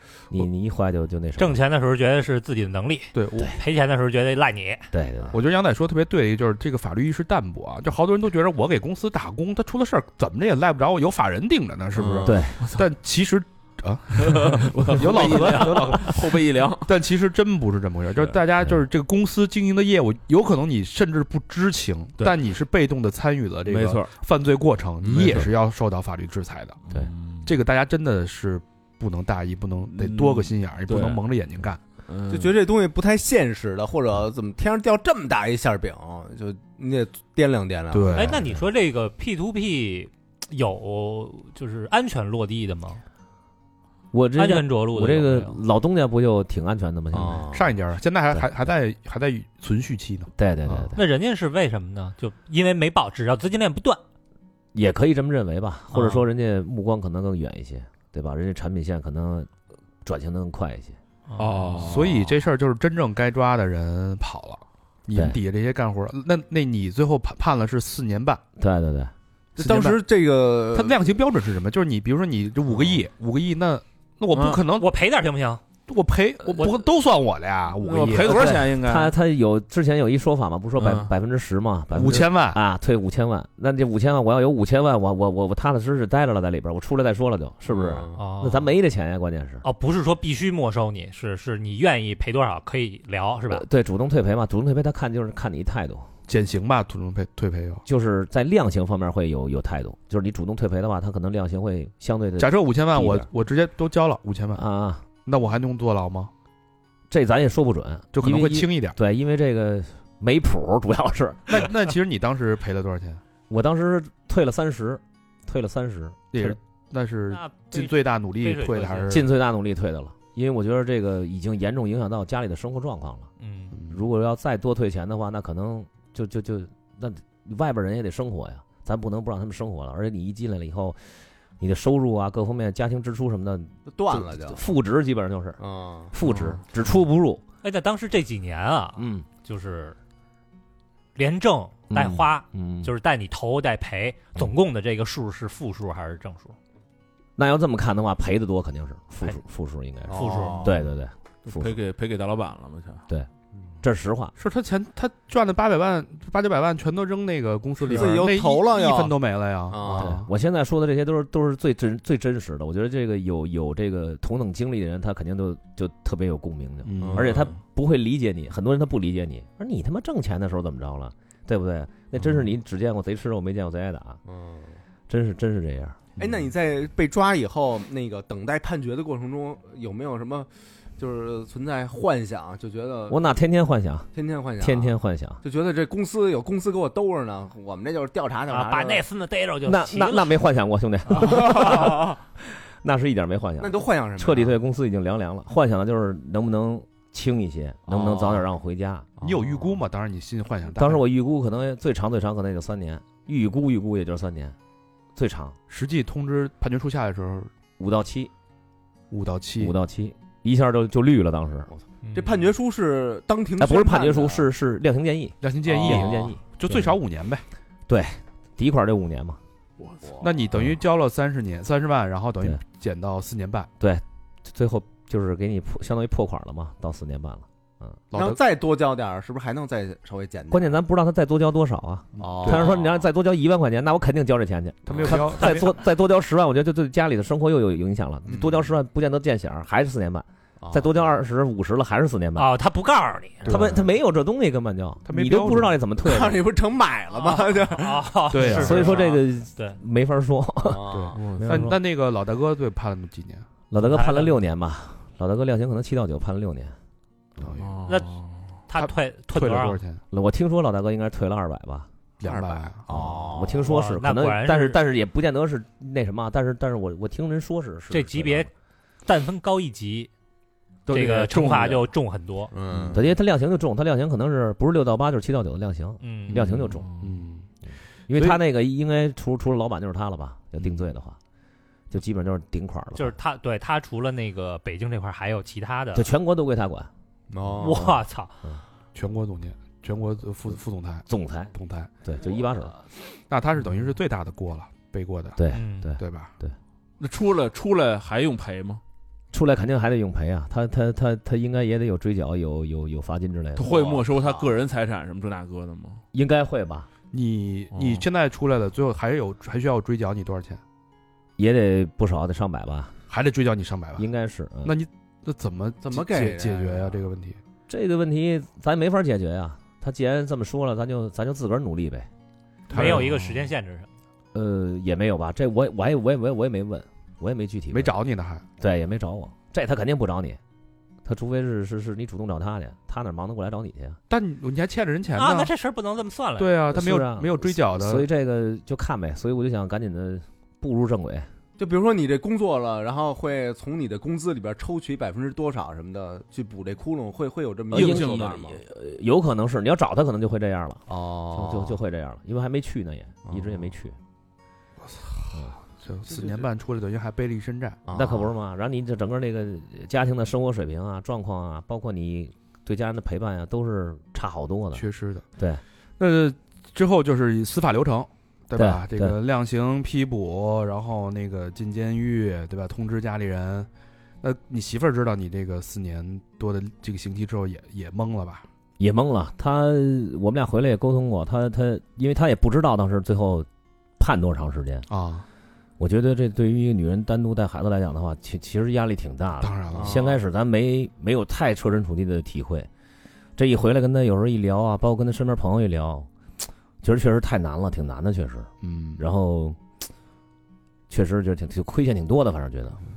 你你一坏就就那什么，挣钱的时候觉得是自己的能力，对我赔钱的时候觉得赖你。对对对。我觉得杨仔说得特别对，就是这个法律意识淡薄啊，就好多人都觉得我给公司打工，他出了事儿怎么着也赖不着我，有法人定着呢，是不是？嗯对，但其实啊，有老何，有老何，后背一凉，但其实真不是这么回事，就是大家就是这个公司经营的业务，有可能你甚至不知情，对但你是被动的参与了这没个错，犯罪过程，没你也错是要受到法律制裁的。对这个大家真的是不能大意，不能得多个心眼儿，也不对能蒙着眼睛干。嗯就觉得这东西不太现实的，或者怎么天上掉这么大一馅饼，就你得掂量掂量。对，哎，那你说这个 P to P 有就是安全落地的吗？我这安全着陆我的这有没有？哦个老东家不就挺安全的吗？现在，啊，上一家现在还对还还在还在存续期呢。对对对啊对，那人家是为什么呢？就因为没保，只要资金链不断，也可以这么认为哦吧，或者说人家目光可能更远一些，对吧？人家产品线可能转型的更快一些，哦所以这事儿就是真正该抓的人跑了，你们底下这些干活儿，那那你最后判判了是四年半，对对对，四年当半时这个它量刑标准是什么？就是你比如说你这五个亿，五个亿，那那我不嗯可能啊我赔点儿行不行？我赔我不都算我的呀，五个我亿赔多少钱嗯应他该？啊他有之前有一说法嘛，不是说百嗯百分之十嘛，百分之五千万，啊，退五千万，那这五千万我要有五千万，我我我我踏踏实实待着了在里边，我出来再说了就，是不是？哦，那咱没这钱呀，关键是。哦，不是说必须没收你，是是你愿意赔多少可以聊是吧呃？对，主动退赔嘛，主动退赔他看就是看你态度，减刑吧，主动赔退赔哦又。就是在量刑方面会有有态度，就是你主动退赔的话，他可能量刑会相对的假设五千万，低一我点我直接都交了五千万，啊，那我还能坐牢吗？这咱也说不准，就可能因为会轻 一点。对，因为这个没谱，主要是那那其实你当时赔了多少钱？我当时退了三十，退了三十，也是，那呃是那尽最大努力杯水退车的，还是尽最大努力退的了，因为我觉得这个已经严重影响到家里的生活状况了。嗯，嗯如果要再多退钱的话，那可能就就就那外边人也得生活呀，咱不能不让他们生活了。而且你一进来了以后，你的收入啊，各方面家庭支出什么的，断了就，负值基本上就是嗯，负值哦，只出不入。哎，那当时这几年啊，嗯就是连挣带花，嗯，就是带你投带赔，总共的这个数是负数还是正数？那要这么看的话，赔的多肯定是负数赔，负数应该是。负数哦对对对，负赔数，给赔给大老板了吗？全这是实话。是他钱他赚的八百万八九百万全都扔那个公司里自边己儿，又那一投了又一分都没了呀！啊哦对，我现在说的这些都是都是最真最真实的。我觉得这个有有这个同等经历的人，他肯定都就特别有共鸣的，嗯而且他不会理解你，很多人他不理解你，而你他妈挣钱的时候怎么着了，对不对？那真是你只见过贼吃肉，没见过贼挨打，嗯，真是真是这样。哎，那你在被抓以后，那个等待判决的过程中，有没有什么就是存在幻想，就觉得我哪天天幻想，天天幻想，啊天天幻想，就觉得这公司有公司给我兜着呢，我们这就是调查调查，啊，把那孙子逮着就那齐那那了没幻想过，兄弟，那是一点没幻想 那，都幻想什么？哦彻底对，公司已经凉凉了。幻想的就是能不能轻一些，能不能早点让我回家。你有预估吗？当然你心里幻想大，当时我预估可能最长最长可能也就三年，预估预估也就是三年，最长实际通知判决书下来的时候五到七，五到七五，到七，一下就就绿了。当时嗯这判决书是当庭哎，不是宣判判决书，的是是量刑建议，量刑建量刑议哦建议就最少五年呗。第一块就五年嘛，哦那你等于交了三十年三十万，然后等于对减到四年半。最后就是给你破，相当于破款了嘛，到四年半了。老然后德再多交点儿，是不是还能再稍微减点儿？关键咱不知道他再多交多少啊。哦，他是说你要再多交一万块钱，那我肯定交这钱去。他没有交，再多再多交十万，我觉得就对家里的生活又有影响了嗯。多交十万不见得见响，还是四年半；再多交二十五十了，还是四年半。哦，他不告诉你对他们他没有这东西，根本就他没你都标不知道准你怎么退的。那你不成买了 吗？就啊，对啊是所以说这个 对嗯没法说。 对，没那法说那那个老大哥对判了几年？老大哥判了六年吧，老大哥量刑可能七到九，判了六年。那哦他他退退退了多少少？钱？我听说老大哥应该是退了二百吧，两200百。哦我听说是，哇可那能果然是但但是也不见得是那什么啊，但是但是我我听人说是是这级别是但分高一级，都这个重惩罚一点就重很多。这样嗯的，对，因为他量刑就重，他量刑可能是不是六到八就是七到九的量刑，嗯，量刑就重，嗯，因为他那个应该除除了老板就是他了吧，要定罪的话，就基本就是顶款了，就是他对他除了那个北京这块儿，还有其他的就。全国都归他管，哦，我操！全国总监，全国副副总裁，总裁总裁，对，就一把手，那他是等于是最大的锅了，背锅的，对嗯对，对吧？那出来出来还用赔吗？出来肯定还得永赔啊，他他他他应该也得有追缴，有有有罚金之类他的，会没收他个人财产什么这那个的吗？应该会吧，你哦你现在出来了，最后还有还需要追缴你多少钱？也得不少，得上百吧，还得追缴你上百万？应该是。嗯啊那你那怎么怎么解解给解决呀呀？这个问题？这个问题咱没法解决呀、啊他既然这么说了，咱就咱就自个儿努力呗。没有一个时间限制，呃，也没有吧，这我也我也我也我也我也没问，我也没具体问没，找你呢还？对，也没找我，这他肯定不找你，他除非是是是你主动找他去，他哪忙得过来找你去啊？但你你还欠着人钱啊，那呢。这事儿不能这么算了。，对啊，他没是啊有没有追缴所以的，这个就看呗，所以我就想赶紧的步入正轨，就比如说你这工作了，然后会从你的工资里边抽取百分之多少什么的去补这窟窿，会会有这么呃一个应手应段吗？呃有可能是你要找他，可能就会这样了，哦就就就会这样了，因为还没去呢也，哦一直也没去，就四年半出来，等于还背了一身债。啊那可不是嘛。然后你这整个那个家庭的生活水平啊、状况啊，包括你对家人的陪伴呀，都是差好多的。缺失的。对，那之后就是司法流程，对吧？对这个量刑、批捕，然后那个进监狱，对吧？通知家里人。那你媳妇儿知道你这个四年多的这个刑期之后也也懵了吧？也懵了，他我们俩回来也沟通过，他他因为他也不知道当时最后判多长时间。啊，我觉得这对于一个女人单独带孩子来讲的话，其其实压力挺大的。啊当然了，先开始咱没没有太设身处地的体会，这一回来跟他有时候一聊啊，包括跟他身边朋友一聊，觉得确实太难了，挺难的，确实。嗯。然后确实就挺挺亏欠挺多的，反正觉得